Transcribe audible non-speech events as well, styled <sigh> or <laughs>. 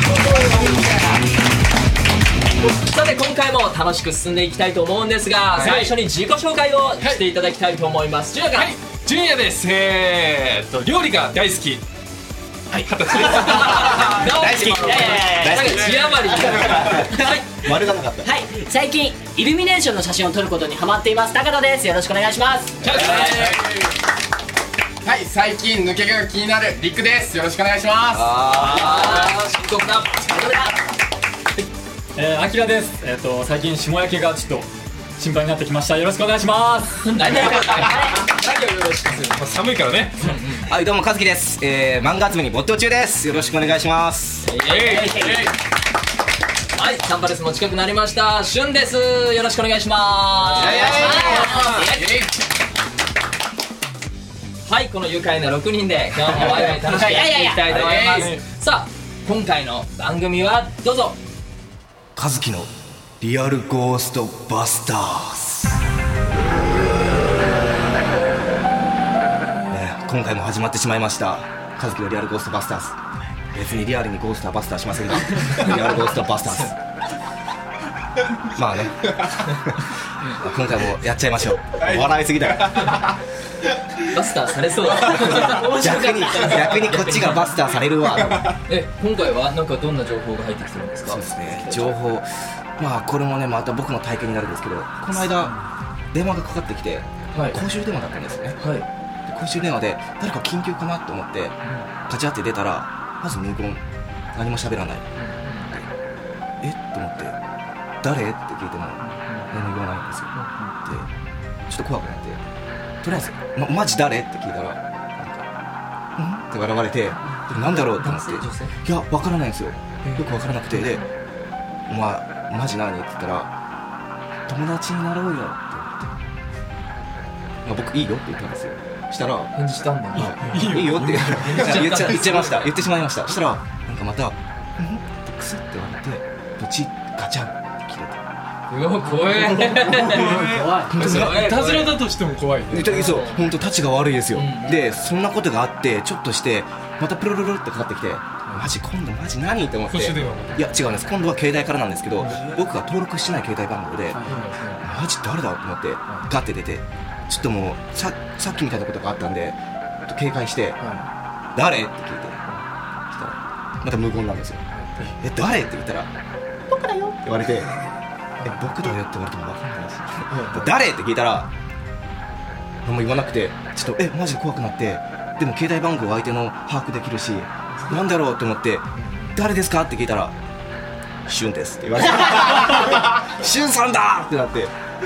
イさて今回も楽しく進んでいきたいと思うんですが、最初に自己紹介をしていただきたいと思います。ジュナはい、ジュニアです。えー、っと料理が大好き。はい、二十歳です。 <laughs> 大好き。なんか字余り。はい。丸がなかったはい、最近イルミネーションの写真を撮ることにハマっています高田ですよろしくお願いしますはい、最近抜け毛が気になるリックです。よろしくお願いしまああ、深刻な。えー、あきらです。えっ、と、最近霜焼けがちょっと心配になってきました。よろしくお願いします。何だよ。何をよろしくする。まあ寒いからね。はいどうも和樹です、えー、漫画集めに没頭中ですよろしくお願いしますはい、サンパレスも近くなりました。しゅんです。よろしくお願いします。はい、この愉快な6人で今日もワイワイ楽しくやっていきたいと思います。さあ、今回の番組はどうぞ。和樹のリアルゴーストバスターズ、ね今回も始まってしまいました和樹のリアルゴーストバスターズ別にリアルにゴーストはバスターしませ <laughs> んがリアルゴーストバスターズ <laughs> まあね今回もやっちゃいましょう笑いすぎだよバスターされそうだ。逆に逆にこっちがバスターされるわえ、今回はなんかどんな情報が入ってきてるんですかそうですね情報まあこれもねまた僕の体験になるんですけどこの間電話がかかってきて、はい公衆電話だったんですよねはで公衆電話で誰か緊急かなと思ってカチャって出たらまず無言何も喋らない、えっと思って誰って聞いても何も言わないんですよでちょっと怖くなってとりあえず、ま、マジ誰って聞いたらなんか「ん?」って笑われてでなんだろうと思って男性女性いやわからないんですよよくわからなくてで「お前マジ何?」って言ったら「友達になろうよ」って言って、まあ、僕いいよって言ったんですよしたらい。返事したんだね。いいよって言っちゃ言っちゃいました言ってしまいましたそしたらなんかまた「ん?」ってクスって言われてブチッガチャンって切れたうわ、怖え。本当にいたずらだとしても怖いね。言ったそう本当たちが悪いですよ、んでそんなことがあってちょっとしてまたプルルルってかかってきてマジ今度マジ何って思って公衆電話いや違うんです今度は携帯からなんですけど僕が登録してない携帯番号でマジ誰だと思ってガッて出てちょっともうささっきみたいなことがあったんでちょっと警戒して「誰?」って聞いてそしたらまた無言なんですよ「え誰?」って言ったら「僕だよ」って言われて「え僕だよ」って言われても分かんないです誰って聞いたら何も言わなくてちょっとえマジで怖くなってでも携帯番号は相手の把握できるしなんだろうと思って誰ですかって聞いたら「しゅんです」って言われて <laughs> 「しゅんさんだ!」ってなって